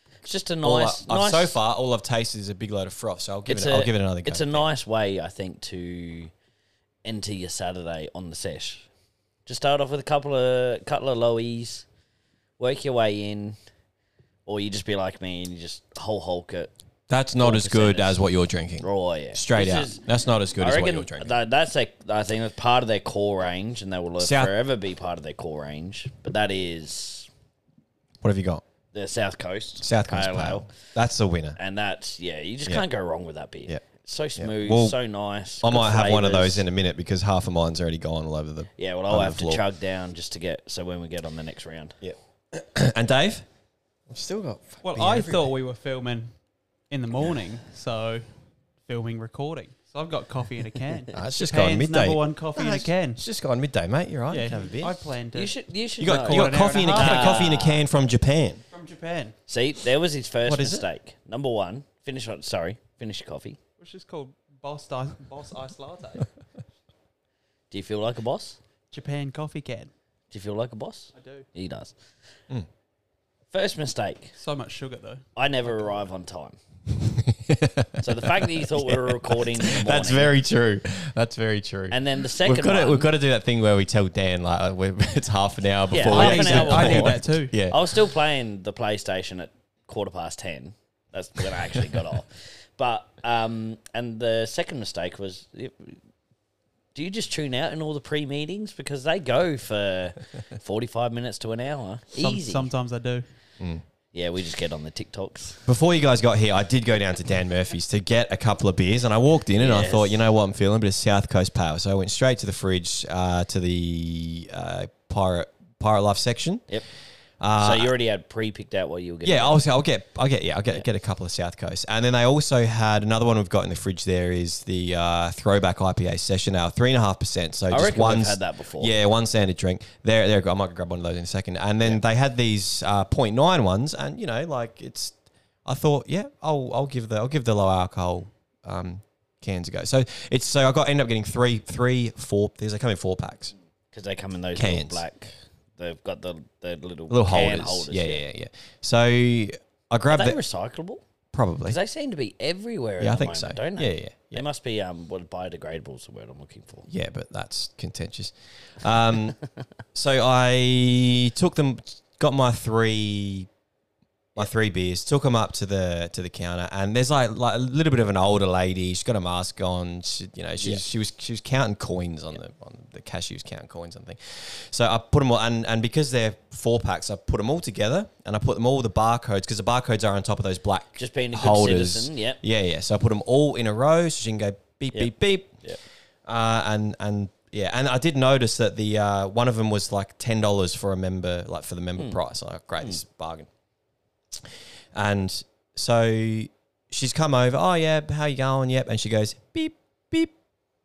It's just a all nice, I- I've- nice. so far, all I've tasted is a big load of froth. So I'll give, it's it, i I'll give it another go. It's a nice way, I think, to enter your Saturday on the sesh. Just start off with a couple of couple of lowies, work your way in, or you just be like me and you just whole hulk it. That's not as good 4% as what you're drinking. Oh yeah, Straight This out. is- That's not as good I as what you're reckon drinking. that, that's a, I think that's part of their core range, and they will South- forever be part of their core range. But that is what have you got? the South Coast, South Coast Pale Pale. Ale. That's the winner. and that's yeah, you just can't go wrong with that beer. Yeah. It's so smooth, Well, so nice. I might have one of those in a minute because half of mine's already gone all over the Yeah, well, on I'll the have to floor. chug down just to get so when we get on the next round. Yeah. and Dave? I've still got. well, I thought we were filming in the morning, so filming recording. So I've got coffee in a can. it's just Japan's gone midday. Number one coffee in a can. It's just gone midday, mate. You're right. Yeah, you can have a beer. I planned to. You should, you should. You got, know. you got an hour coffee in and a a can, half. coffee in a can from Japan. from Japan, See, there was his first What is it? mistake. Number one, finish. on- Sorry, finish your coffee. which is called Boss Ice, Boss Ice Latte. Do you feel like a boss? Japan coffee can. Do you feel like a boss? I do. He does. Hmm. First mistake. So much sugar though. I never arrive on time. so the fact that you thought we were recording, in the morning, That's very true. That's very true. And then the second we've got to one, we've got to do that thing where we tell Dan like uh, we're, it's half an hour Yeah, before. half we an actually hour record. I need that too. Yeah. I was still playing the PlayStation at quarter past ten. That's when I actually got off. But um, and the second mistake was, do you just tune out in all the pre-meetings because they go for forty-five minutes to an hour? Some, Easy. sometimes I do. Yeah, we just get on the TikToks. Before you guys got here, I did go down to Dan Murphy's to get a couple of beers, and I walked in and I Yes. thought, you know what, I'm feeling a bit of South Coast power, so I went straight to the fridge uh, to the uh, pirate pirate life section. Yep. Uh, so you already had pre-picked out what you were going. Yeah, I'll, I'll get, I'll get, yeah, I'll get, get a couple of South Coast, and then they also had another one we've got in the fridge. There is the uh, throwback IPA session now, three and a half percent. So just reckon we've one had that before. Yeah, one standard drink. There, there. I might grab one of those in a second. And then they had these uh, 0.9 ones, and you know, like it's. I thought, yeah, I'll, I'll give the, I'll give the low alcohol um, cans a go. So it's, so I got end up getting three, three, four. These they come in four packs. because they come in those Cans. little black. They've got the the little Little can holders. yeah, yeah, yeah, So I Are grabbed they the, recyclable? probably. Because they seem to be everywhere. Yeah, I at the think so. moment, Don't they? Yeah, yeah, yeah. They must be um, what biodegradable is the word I'm looking for. Yeah, but that's contentious. Um, so I took them, got my three, my three beers, took them up to the to the counter, and there's like like a little bit of an older lady. She's got a mask on. She, you know, she she was she was counting coins on the on the cashier was counting coins on the thing. So I put them all, and and because they're four packs, I put them all together, and I put them all with the barcodes because the barcodes are on top of those black Just being a good citizen, yep. Yeah, yeah. So I put them all in a row, so she can go beep Yep. beep beep Yep. uh, and and yeah, and I did notice that the uh, one of them was like ten dollars for a member, like for the Hmm. member price. I'm Like, great, this is a bargain. And so she's come over. Oh yeah, how you going? Yep, and she goes beep beep,